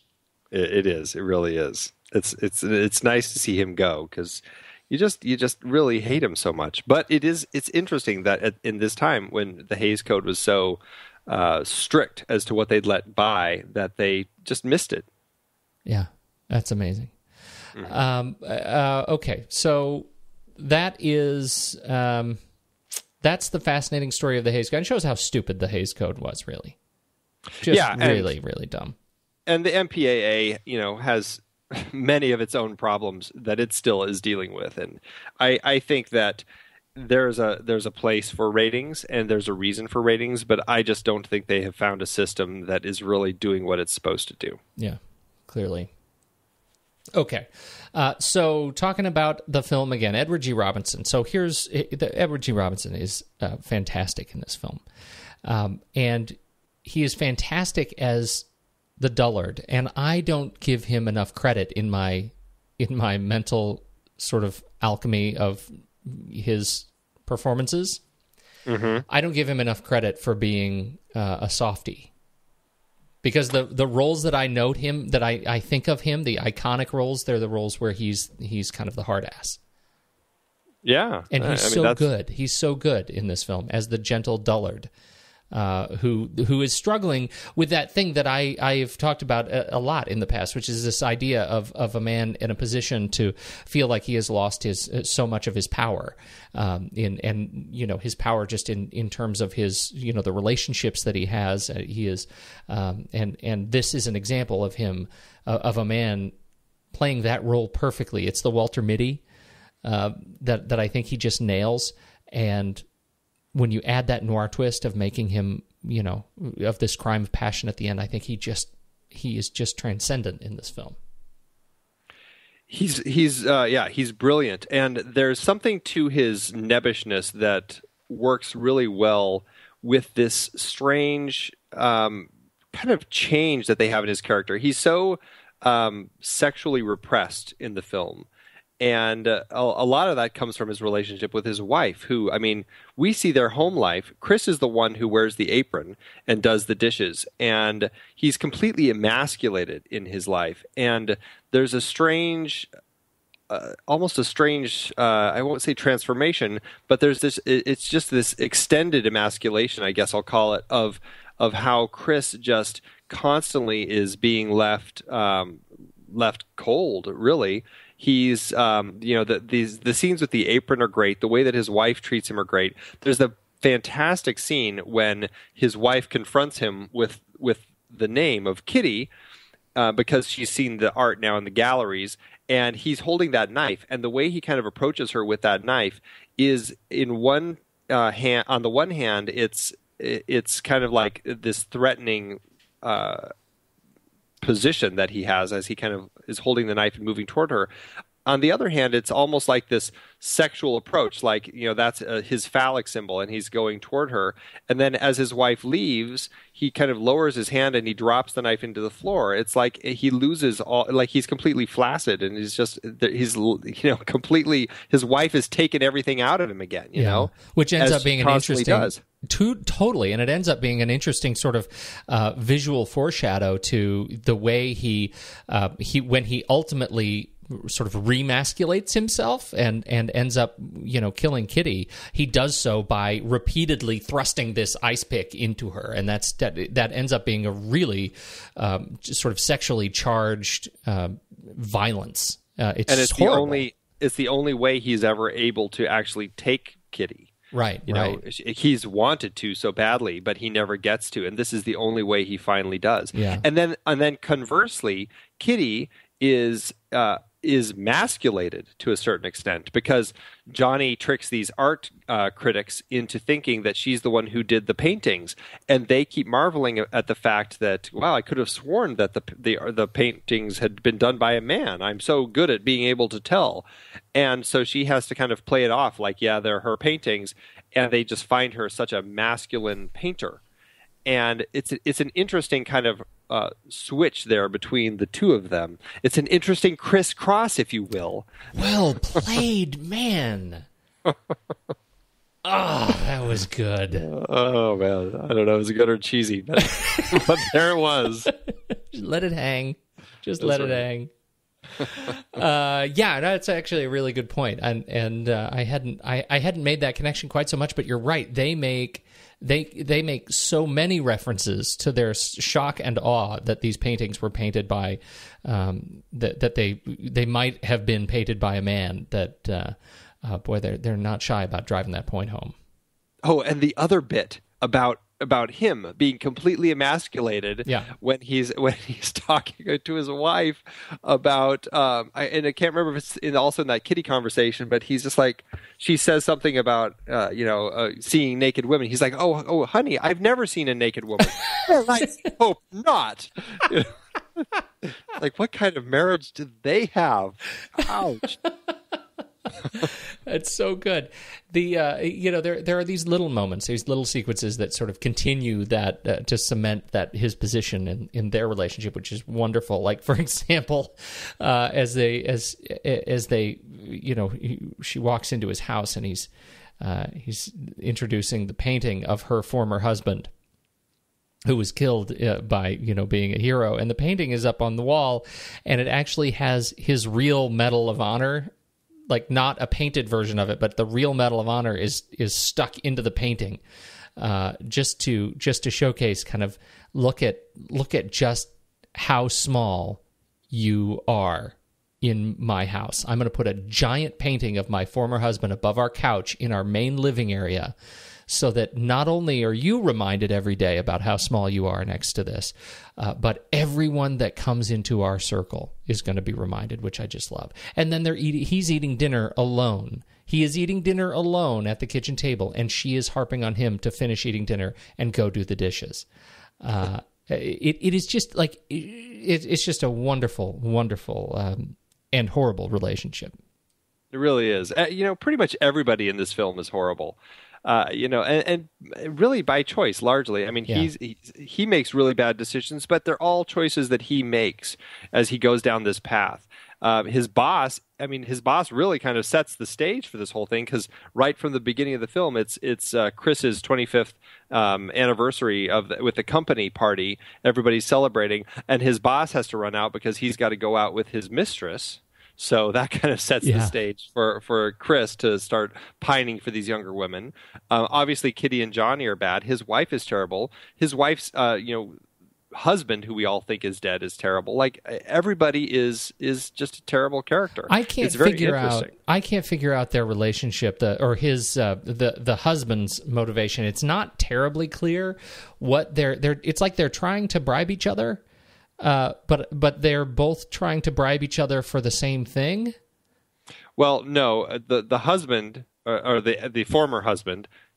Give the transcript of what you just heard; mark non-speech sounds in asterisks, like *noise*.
It, it is. It really is. It's it's it's nice to see him go because you just you just really hate him so much. But it is it's interesting that at, in this time when the Hays Code was so uh, strict as to what they'd let by, that they just missed it. Yeah, that's amazing. Mm-hmm. Um, uh, okay, so that is um, that's the fascinating story of the Hays Code. It shows how stupid the Hays Code was, really. Just yeah, really, really dumb. And the MPAA, you know, has *laughs* many of its own problems that it still is dealing with, and I, I think that there's a there's a place for ratings and there's a reason for ratings, but I just don't think they have found a system that is really doing what it's supposed to do. Yeah, clearly. Okay, uh, so talking about the film again, Edward G. Robinson. So here's Edward G. Robinson is uh, fantastic in this film, um, and he is fantastic as the dullard, and I don't give him enough credit in my in my mental sort of alchemy of his performances. Mm-hmm. I don't give him enough credit for being uh, a softy because the the roles that I note him that I, I think of him the iconic roles they're the roles where he's he's kind of the hard ass. Yeah, and he's I mean, so that's... good. He's so good in this film as the gentle dullard uh, who who is struggling with that thing that I I've talked about a, a, lot in the past, which is this idea of of a man in a position to feel like he has lost his uh, so much of his power, um, in and you know his power just in in terms of his you know the relationships that he has. Uh, he is, um, and and this is an example of him uh, of a man playing that role perfectly. It's the Walter Mitty that that I think he just nails and when you add that noir twist of making him, you know, of this crime of passion at the end, I think he just he is just transcendent in this film. He's he's uh, yeah he's brilliant, and there's something to his nebbishness that works really well with this strange um, kind of change that they have in his character. He's so um, sexually repressed in the film and uh, a, a, lot of that comes from his relationship with his wife who i mean we see their home life. Chris is the one who wears the apron and does the dishes. And he's completely emasculated in his life. And there's a strange uh, almost a strange uh, i won't say transformation but there's this it's just this extended emasculation i guess i'll call it of of how chris just constantly is being left um, left cold really He's, um, you know, the these the scenes with the apron are great. The way that his wife treats him are great. There's the fantastic scene when his wife confronts him with with the name of Kitty uh, because she's seen the art now in the galleries, and he's holding that knife, and the way he kind of approaches her with that knife is in one uh, hand. On the one hand, it's it's kind of like this threatening. Uh, position that he has as he kind of is holding the knife and moving toward her on the other hand, it's almost like this sexual approach, like you know that's uh, his phallic symbol, and he's going toward her. And then as his wife leaves, he kind of lowers his hand and he drops the knife into the floor. It's like he loses all, like he's completely flaccid, and he's just he's you know *laughs* completely. His wife has taken everything out of him again. You Yeah. know, which ends up being an interesting does. To, totally and it ends up being an interesting sort of uh, visual foreshadow to the way he uh, he when he ultimately sort of remasculates himself and and ends up you know killing kitty he does so by repeatedly thrusting this ice pick into her and that's that that ends up being a really um, sort of sexually charged uh, violence uh, it's and it's horrible. the only it's the only way he's ever able to actually take Kitty. Right You right know, he's wanted to so badly, but he never gets to, and this is the only way he finally does. Yeah. And then, and then conversely, Kitty is uh, is masculated to a certain extent because Johnny tricks these art uh, critics into thinking that she's the one who did the paintings, and they keep marveling at the fact that wow, I could have sworn that the the the paintings had been done by a man. I'm so good at being able to tell, and so she has to kind of play it off like yeah, they're her paintings, and they just find her such a masculine painter and it's it's an interesting kind of uh, switch there between the two of them. It's an interesting crisscross, if you will. Well played, man. Ah, that was good. Oh man, I don't know, it was good or cheesy, *laughs* but, but there it was. Just let it hang. Just let it hang. uh, yeah, that's actually a really good point, and and uh, I hadn't I, I hadn't made that connection quite so much, but you're right. They make they they make so many references to their shock and awe that these paintings were painted by um, that that they they might have been painted by a man. That uh, uh, boy, they're they're not shy about driving that point home. Oh, and the other bit about about him being completely emasculated Yeah. when he's *laughs* when he's talking to his wife about um I, and I can't remember if it's in, also in that kitty conversation but he's just like she says something about uh, you know uh, seeing naked women. He's like oh oh honey I've never seen a naked woman. *laughs* Well, I hope not. *laughs* Like what kind of marriage did they have? Ouch *laughs* It's so good. The uh, you know there there are these little moments, these little sequences that sort of continue that uh, to cement that his position in, in their relationship, which is wonderful. Like for *laughs* example, uh, as they as as they you know he, she walks into his house and he's uh, he's introducing the painting of her former husband who was killed uh, by you know being a hero and the painting is up on the wall and it actually has his real medal of honor like not a painted version of it but the real medal of honor is is stuck into the painting uh, just to just to showcase kind of look at look at just how small you are in my house. I'm going to put a giant painting of my former husband above our couch in our main living area so that not only are you reminded every day about how small you are next to this, uh, but everyone that comes into our circle is going to be reminded, which I just love. And then they're eating, he's eating dinner alone. He is eating dinner alone at the kitchen table, and she is harping on him to finish eating dinner and go do the dishes. Uh, it, it is just like it, it's just a wonderful, wonderful um, and horrible relationship. It really is. Uh, you know, pretty much everybody in this film is horrible. Uh, you know, and, and really by choice, largely. I mean, Yeah. he's, he's he makes really bad decisions, but they're all choices that he makes as he goes down this path. Uh, his boss, I mean, his boss really kind of sets the stage for this whole thing because right from the beginning of the film, it's it's uh, Chris's 25th um, anniversary of the, with the company party. Everybody's celebrating, and his boss has to run out because he's got to go out with his mistress. So that *laughs* kind of sets Yeah. the stage for, for Chris to start pining for these younger women. Um, obviously, Kitty and Johnny are bad. His wife is terrible. His wife's, uh, you know, husband who we all think is dead is terrible. Like everybody is is just a terrible character. I can't it's very figure out. I can't figure out their relationship, the or his uh, the the husband's motivation. It's not terribly clear what they're they're. It's like they're trying to bribe each other, uh, but but they're both trying to bribe each other for the same thing. Well, no, uh, the the husband or, or the the former husband